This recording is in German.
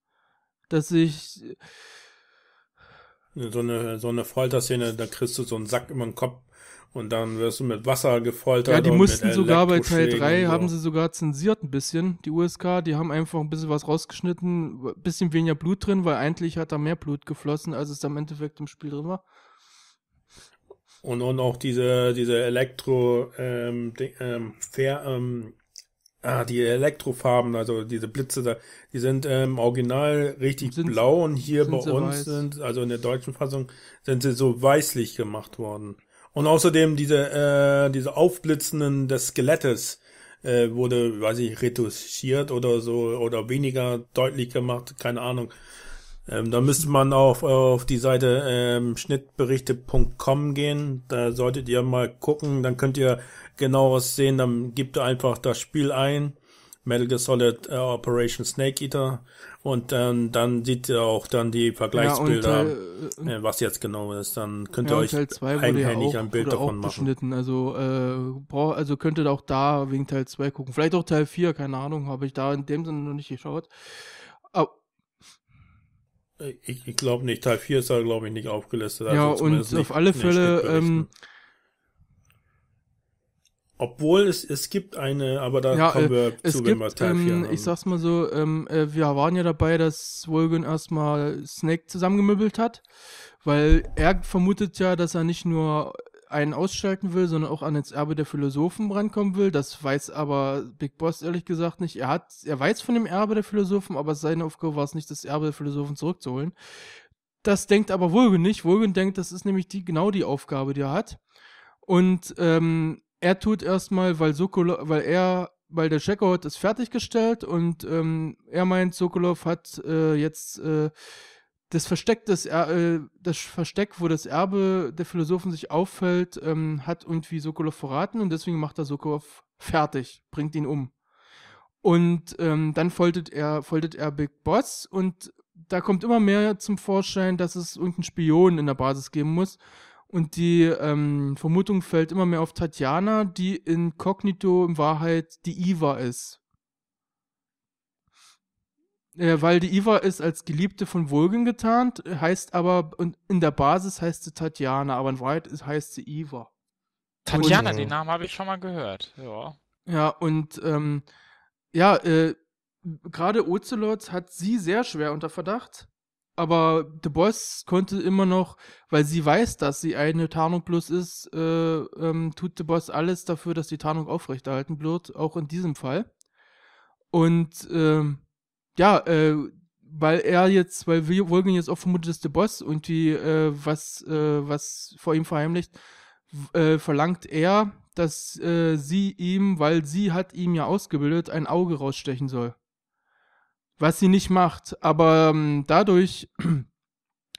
dass ich. So eine, so eine Folterszene, da kriegst du so einen Sack über den Kopf und dann wirst du mit Wasser gefoltert. Ja, die mussten sogar bei Teil 3, so. haben sie sogar zensiert ein bisschen, die USK. Die haben einfach ein bisschen was rausgeschnitten, ein bisschen weniger Blut drin, weil eigentlich hat da mehr Blut geflossen, als es am Endeffekt im Spiel drin war. Und, und auch diese, diese Elektro, ähm, die, ähm, fair, ähm, ah, die Elektrofarben, also diese Blitze da, die sind ähm, original richtig sind, blau und hier bei uns weiß. sind, also in der deutschen Fassung, sind sie so weißlich gemacht worden. Und außerdem diese, äh, diese Aufblitzenden des Skelettes äh, wurde, weiß ich, retuschiert oder so oder weniger deutlich gemacht, keine Ahnung. Ähm, da müsste man auf, auf die Seite ähm, schnittberichte.com gehen. Da solltet ihr mal gucken. Dann könnt ihr genaueres sehen. Dann gebt ihr einfach das Spiel ein. Metal Gear Solid uh, Operation Snake Eater. Und dann, dann seht ihr auch dann die Vergleichsbilder, ja, Teil, äh, was jetzt genau ist. Dann könnt ihr ja, euch eigenhändig ja ein Bild davon machen. Also, äh, brauch, also könnt ihr auch da wegen Teil 2 gucken. Vielleicht auch Teil 4, keine Ahnung, habe ich da in dem Sinne noch nicht geschaut. Ich, ich glaube nicht. Teil 4 ist da, glaube ich, nicht aufgelistet. Also ja, und auf alle Fälle. Ähm, Obwohl es, es gibt eine, aber da ja, kommen wir äh, zu, wenn wir Teil 4 ähm, haben. Ich sag's mal so, ähm, äh, wir waren ja dabei, dass Wolgan erstmal Snake zusammengemöbelt hat, weil er vermutet ja, dass er nicht nur einen ausschalten will, sondern auch an das Erbe der Philosophen rankommen will. Das weiß aber Big Boss ehrlich gesagt nicht. Er hat, er weiß von dem Erbe der Philosophen, aber seine Aufgabe war es nicht, das Erbe der Philosophen zurückzuholen. Das denkt aber Vulgan nicht. Vulgan denkt, das ist nämlich die, genau die Aufgabe, die er hat. Und ähm, er tut erstmal, weil Sokolov, weil er, weil der Checkout ist fertiggestellt und ähm, er meint, Sokolov hat äh, jetzt äh, das Versteck, des er äh, das Versteck, wo das Erbe der Philosophen sich auffällt, ähm, hat irgendwie Sokolov verraten und deswegen macht er Sokolov fertig, bringt ihn um. Und ähm, dann foltert er, foltert er Big Boss und da kommt immer mehr zum Vorschein, dass es irgendeinen Spion in der Basis geben muss. Und die ähm, Vermutung fällt immer mehr auf Tatjana, die in Cognito in Wahrheit die Iva ist. Äh, weil die Iva ist als Geliebte von Vulgen getarnt, heißt aber, und in der Basis heißt sie Tatjana, aber in Wahrheit heißt sie Iva. Tatjana, und, den Namen habe ich schon mal gehört, ja. Ja, und ähm, ja, äh, gerade Ocelot hat sie sehr schwer unter Verdacht, aber The Boss konnte immer noch, weil sie weiß, dass sie eine Tarnung plus ist, äh, ähm, tut The Boss alles dafür, dass die Tarnung aufrechterhalten wird, auch in diesem Fall. Und ähm, ja, äh, weil er jetzt, weil Wolgen jetzt auch vermutet, dass der Boss irgendwie äh, was, äh, was vor ihm verheimlicht, äh, verlangt er, dass äh, sie ihm, weil sie hat ihm ja ausgebildet, ein Auge rausstechen soll. Was sie nicht macht, aber ähm, dadurch,